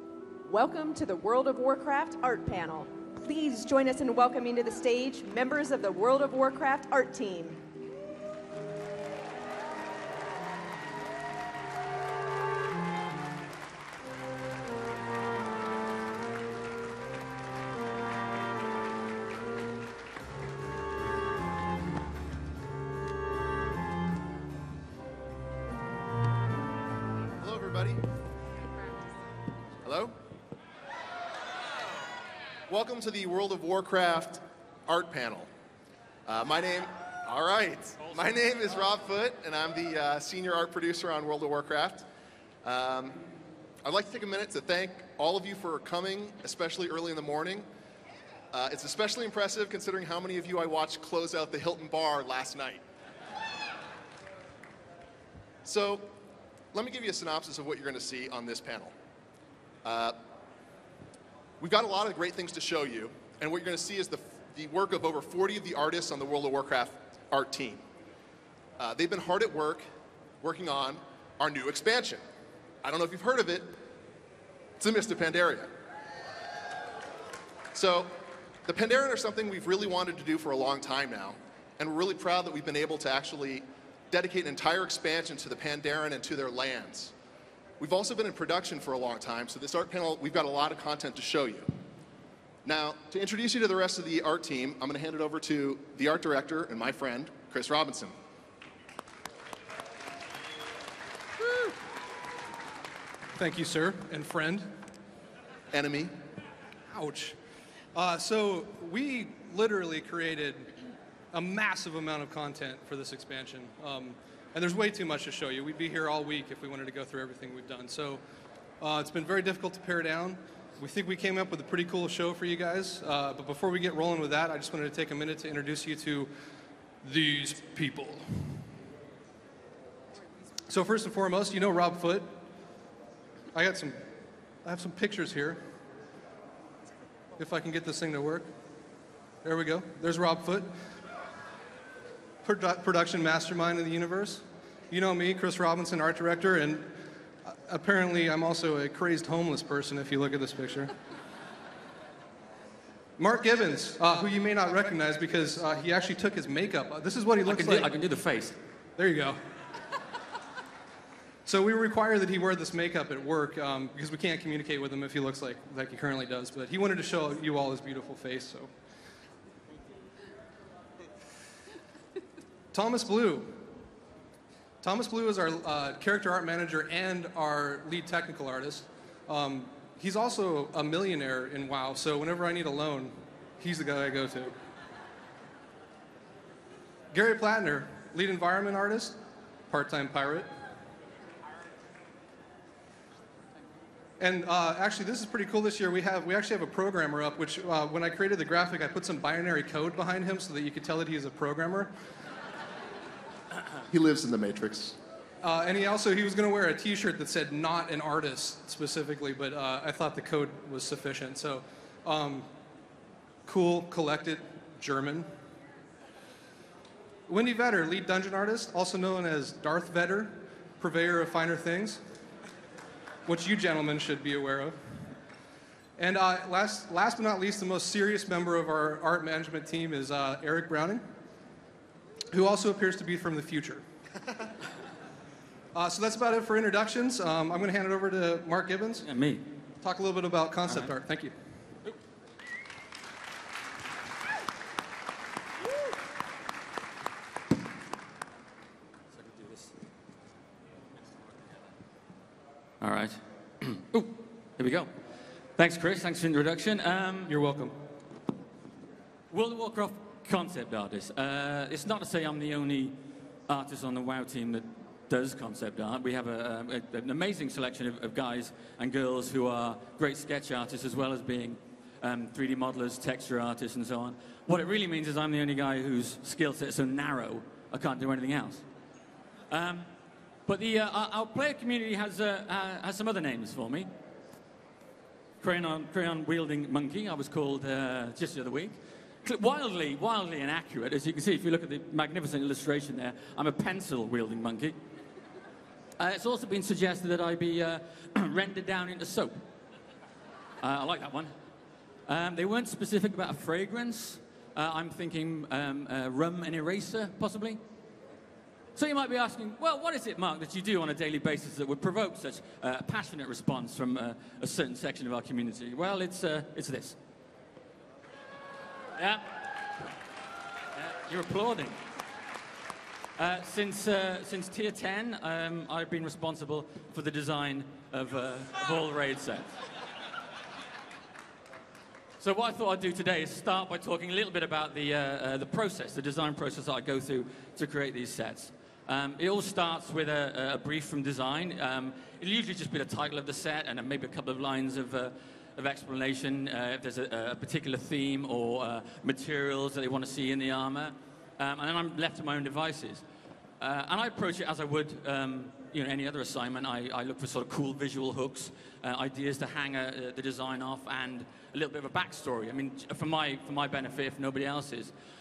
Welcome to the World of Warcraft art panel. Please join us in welcoming to the stage members of the World of Warcraft art team. Everybody. Hello? Welcome to the World of Warcraft art panel. Uh, my name, all right. My name is Rob Foote, and I'm the uh, senior art producer on World of Warcraft. Um, I'd like to take a minute to thank all of you for coming, especially early in the morning. Uh, it's especially impressive considering how many of you I watched close out the Hilton Bar last night. So, let me give you a synopsis of what you're going to see on this panel. Uh, we've got a lot of great things to show you, and what you're going to see is the, the work of over 40 of the artists on the World of Warcraft art team. Uh, they've been hard at work working on our new expansion. I don't know if you've heard of it. It's the Mists of Pandaria. So, the Pandaren are something we've really wanted to do for a long time now, and we're really proud that we've been able to actually dedicate an entire expansion to the Pandaren and to their lands. We've also been in production for a long time, so this art panel, we've got a lot of content to show you. Now, to introduce you to the rest of the art team, I'm going to hand it over to the art director and my friend, Chris Robinson. Thank you, sir, and friend. Enemy. Ouch. Uh, so we literally created a massive amount of content for this expansion, um, and there's way too much to show you. We'd be here all week if we wanted to go through everything we've done. So uh, it's been very difficult to pare down. We think we came up with a pretty cool show for you guys. Uh, but before we get rolling with that, I just wanted to take a minute to introduce you to these people. So first and foremost, you know Rob Foote. I got some, I have some pictures here. If I can get this thing to work. There we go. There's Rob Foote, produ- production mastermind of the universe. You know me, Chris Robinson, art director, and uh, apparently I'm also a crazed homeless person if you look at this picture. Mark Gibbons, uh, who you may not recognize because uh, he actually took his makeup. Uh, This is what he I looks can, like. do, I can do the face. There you go. So we require that he wear this makeup at work um, because we can't communicate with him if he looks like like he currently does. But he wanted to show you all his beautiful face. So Thomas Blue. Thomas Blue is our uh, character art manager and our lead technical artist. Um, he's also a millionaire in WoW, so whenever I need a loan, he's the guy I go to. Gary Platner, lead environment artist, part-time pirate. And uh, actually, this is pretty cool this year. We have we actually have a programmer up, which uh, when I created the graphic, I put some binary code behind him so that you could tell that he's a programmer. He lives in the Matrix. Uh, and he also he was going to wear a T-shirt that said "not an artist" specifically, but uh, I thought the code was sufficient. So, um, cool, collected, German. Wendy Vetter, lead dungeon artist, also known as Darth Vetter, purveyor of finer things, which you gentlemen should be aware of. And uh, last, last but not least, the most serious member of our art management team is uh, Eric Browning, who also appears to be from the future. Uh, so that's about it for introductions. Um, I'm going to hand it over to Mark Gibbons. And me. Talk a little bit about concept art. Thank you. All right. oh, here we go. Thanks, Chris. Thanks for the introduction. Um, You're welcome. World of Warcraft concept artist. Uh, it's not to say I'm the only artist on the WoW team that does concept art. We have a, a, an amazing selection of, of guys and girls who are great sketch artists as well as being um, 3D modelers, texture artists, and so on. What it really means is I'm the only guy whose skill set is so narrow I can't do anything else. Um, but the, uh, our, player community has, uh, uh, has some other names for me. Crayon, crayon wielding monkey, I was called uh, just the other week. Wildly, wildly inaccurate. As you can see, if you look at the magnificent illustration there, I'm a pencil wielding monkey. Uh, it's also been suggested that I be uh, rendered down into soap. Uh, I like that one. Um, they weren't specific about a fragrance. Uh, I'm thinking um, uh, rum and eraser, possibly. So you might be asking, well, what is it, Mark, that you do on a daily basis that would provoke such uh, a passionate response from a certain section of our community? Well, it's, it's this. Yeah. You're applauding. Uh, since, uh, since Tier 10, um, I've been responsible for the design of, uh, of all raid sets. So what I thought I'd do today is start by talking a little bit about the, uh, uh, the process, the design process that I go through to create these sets. Um, it all starts with a, a brief from design. Um, it'll usually just be the title of the set and maybe a couple of lines of, uh, of explanation uh, if there's a, a particular theme or uh, materials that they want to see in the armor. Um, and then I'm left to my own devices. Uh, and I approach it as I would um, you know, any other assignment. I, I look for sort of cool visual hooks, uh, ideas to hang uh, the design off, and a little bit of a backstory. I mean, for my, for my benefit, if nobody else's.